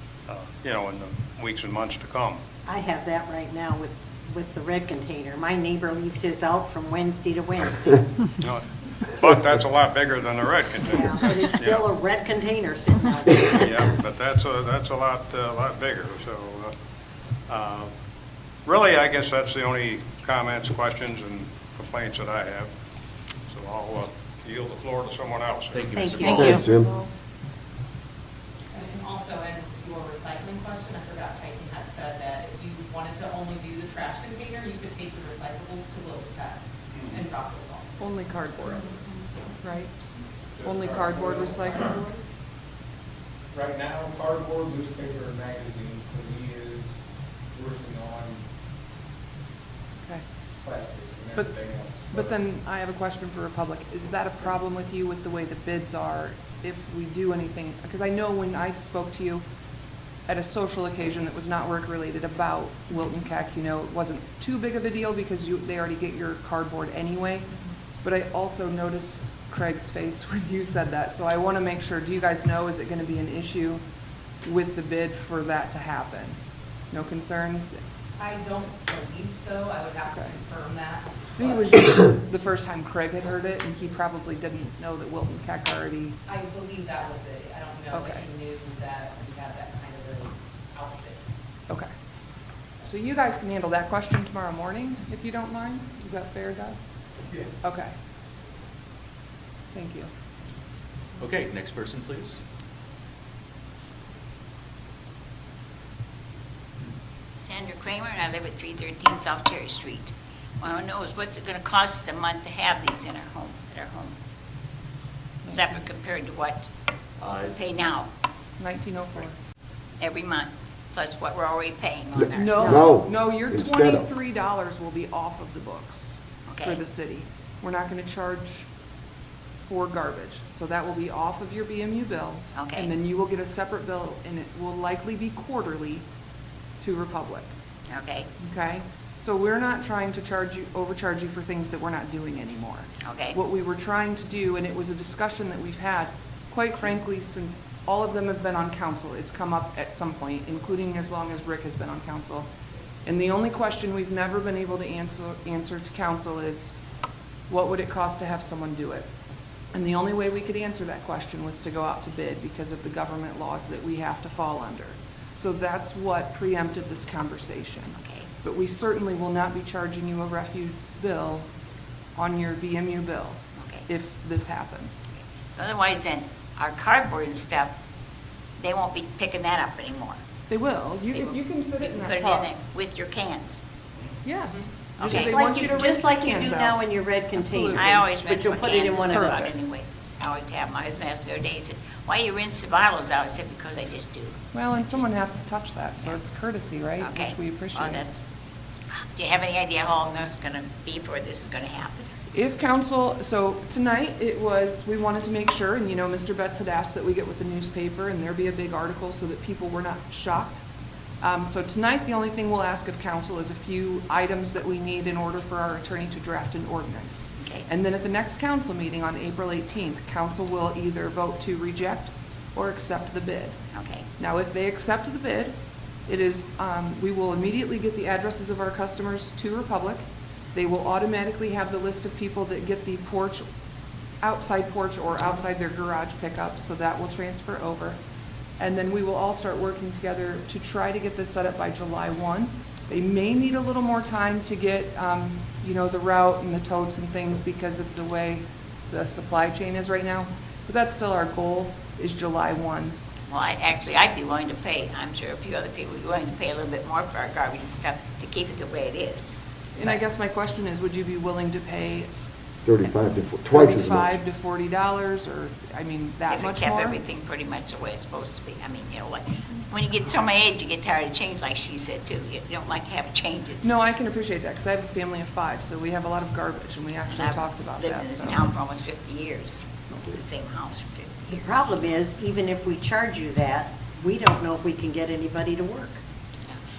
uh, you know, in the weeks and months to come. I have that right now with, with the red container. My neighbor leaves his out from Wednesday to Wednesday. You know, But that's a lot bigger than the red container. Yeah, But it's Yeah. still a red container sitting out there. Yeah, but that's a, that's a lot, a lot bigger, so, uh, uh, really, I guess that's the only comments, questions, and complaints that I have. So I'll uh, yield the floor to someone else. Thank you, Thank Mr. you. Paul. Thanks, Jim. And then also, in your recycling question, I forgot Tyson had said that if you wanted to only do the trash container, you could take the recyclables to Willoughby Pet and drop those off. Only cardboard, right? Only cardboard recycling? Right now, cardboard, newspaper, and magazines, but he is working on Okay. plastics and But, everything else. but then I have a question for Republic. Is that a problem with you with the way the bids are if we do anything? Because I know when I spoke to you at a social occasion that was not work-related about Wilton Keck, you know, it wasn't too big of a deal because you, they already get your cardboard anyway. But I also noticed Craig's face when you said that, so I want to make sure, do you guys know, is it going to be an issue with the bid for that to happen? No concerns? I don't believe so, I would have to Okay. confirm that. I think it was but just the first time Craig had heard it, and he probably didn't know that Wilton Keck already, I believe that was it, I don't know that Okay. he knew that we had that kind of an outfit. okay. So you guys can handle that question tomorrow morning, if you don't mind? Is that fair, Doug? Yeah. Okay. Thank you. Okay, next person, please. Sandra Kramer, and I live at 313 South Cherry Street. Well, who knows, what's it going to cost us a month to have these in our home, at our home? Separate compared to what Uh, we pay now, Nineteen oh four. every month, plus what we're already paying on our. No, No, no, your instead of- twenty-three dollars will be off of the books for Okay. the city. We're not gonna charge for garbage, so that will be off of your BMU bill. Okay. And then you will get a separate bill, and it will likely be quarterly to Republic, Okay, okay? So we're not trying to charge you, overcharge you for things that we're not doing anymore. Okay. What we were trying to do, and it was a discussion that we've had, quite frankly, since all of them have been on council, it's come up at some point, including as long as Rick has been on council. And the only question we've never been able to answer, answer to council is, what would it cost to have someone do it? And the only way we could answer that question was to go out to bid because of the government laws that we have to fall under. So that's what preempted this conversation. Okay. But we certainly will not be charging you a refuge bill on your BMU bill Okay. if this happens. So otherwise then, our cardboard and stuff, they won't be picking that up anymore. They will. You, They if will- you can fit it in Put that it top. in there with your cans. Yes. Okay. Just Mm-hmm. Just they like want you- to rinse Just like your you do cans now out. in your red container. Absolutely. I always But rinse you'll my put it in cans one of out those. anyway. I always have, my husband asked the other day, he said, why you rinse the bottles out? I said, because I just do. Well, and someone has to touch that, so it's courtesy, right? Okay. Which we appreciate. Well, that's, do you have any idea how long this is gonna be before this is gonna happen? If council, so tonight, it was, we wanted to make sure, and you know, Mr. Betts had asked that we get with the newspaper and there be a big article so that people were not shocked. Um, so tonight, the only thing we'll ask of council is a few items that we need in order for our attorney to draft an ordinance. Okay. And then at the next council meeting on April eighteenth, council will either vote to reject or accept the bid. Okay, Now, if they accept the bid, it is, um, we will immediately get the addresses of our customers to Republic. They will automatically have the list of people that get the porch, outside porch or outside their garage pickup, so that will transfer over. And then we will all start working together to try to get this set up by July one. They may need a little more time to get, um, you know, the route and the totes and things because of the way the supply chain is right now. But that's still our goal, is July one. well, I, actually, I'd be willing to pay, I'm sure a few other people would be willing to pay a little bit more for our garbage and stuff to keep it the way it is. And I guess my question is, would you be willing to pay? 35 to, four- twice as much. Thirty-five to forty dollars, or, I mean, that If much it more? kept everything pretty much the way it's supposed to be, I mean, you know, like, when you get so my age, you get tired of change, like she said too, you don't like to have changes. No, I can appreciate that, because I have a family of five, so we have a lot of garbage, and we actually talked about Lived that, in this so. town for almost fifty years, it's the same house for fifty The years. problem is, even if we charge you that, we don't know if we can get anybody to work.